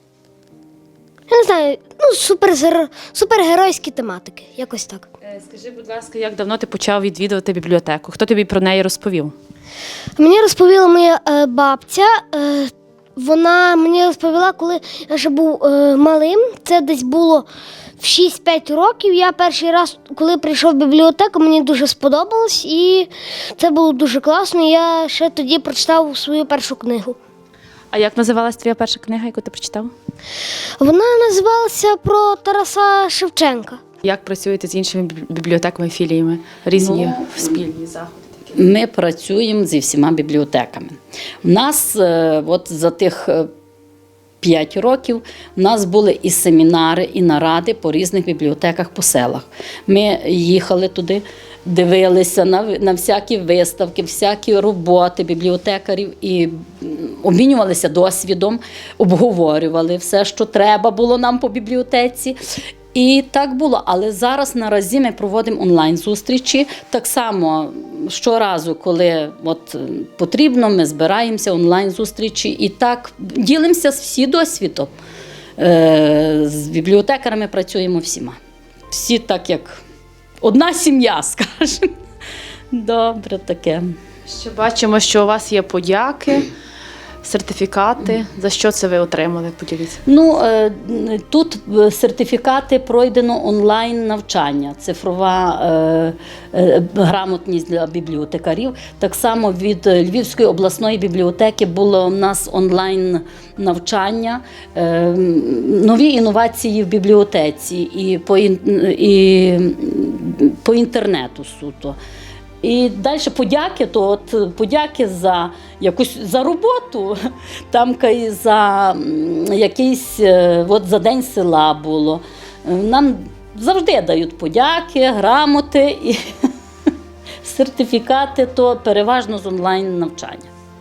Я не знаю, ну, супергеро... супергеройські тематики, якось так. Скажи, будь ласка, як давно ти почав відвідувати бібліотеку? Хто тобі про неї розповів? Мені розповіла моя е, бабця. Е, вона мені розповіла, коли я ще був е, малим. Це десь було в 6-5 років. Я перший раз, коли прийшов в бібліотеку, мені дуже сподобалось, і це було дуже класно. Я ще тоді прочитав свою першу книгу. А як називалась твоя перша книга, яку ти прочитав? Вона називалася про Тараса Шевченка. Як працюєте з іншими бібліотеками, філіями? Різні Ну, спільні заходи? Ми працюємо зі всіма бібліотеками. У нас е, от за тих е, 5 років у нас були і семінари, і наради по різних бібліотеках по селах. Ми їхали туди, дивилися на, на всякі виставки, всякі роботи бібліотекарів і обмінювалися досвідом, обговорювали все, що треба було нам по бібліотеці. І так було. Але зараз наразі ми проводимо онлайн-зустрічі. Так само щоразу, коли от, потрібно, ми збираємося онлайн-зустрічі і так ділимося всі досвідом. Е, з бібліотекарами працюємо всіма. Всі так як одна сім'я, скажімо. Добре таке. Ще бачимо, що у вас є подяки, сертифікати. За що це ви отримали? Поділіться. Ну е, тут е, сертифікати пройдено онлайн навчання, цифрова е, грамотність для бібліотекарів. Так само від Львівської обласної бібліотеки було у нас онлайн навчання, нові інновації в бібліотеці і по, і по інтернету суто. І далі подяки, то от подяки за якусь за роботу, там за якийсь е, от за день села було. Нам завжди дають подяки, грамоти і сертифікати, то переважно з онлайн навчання.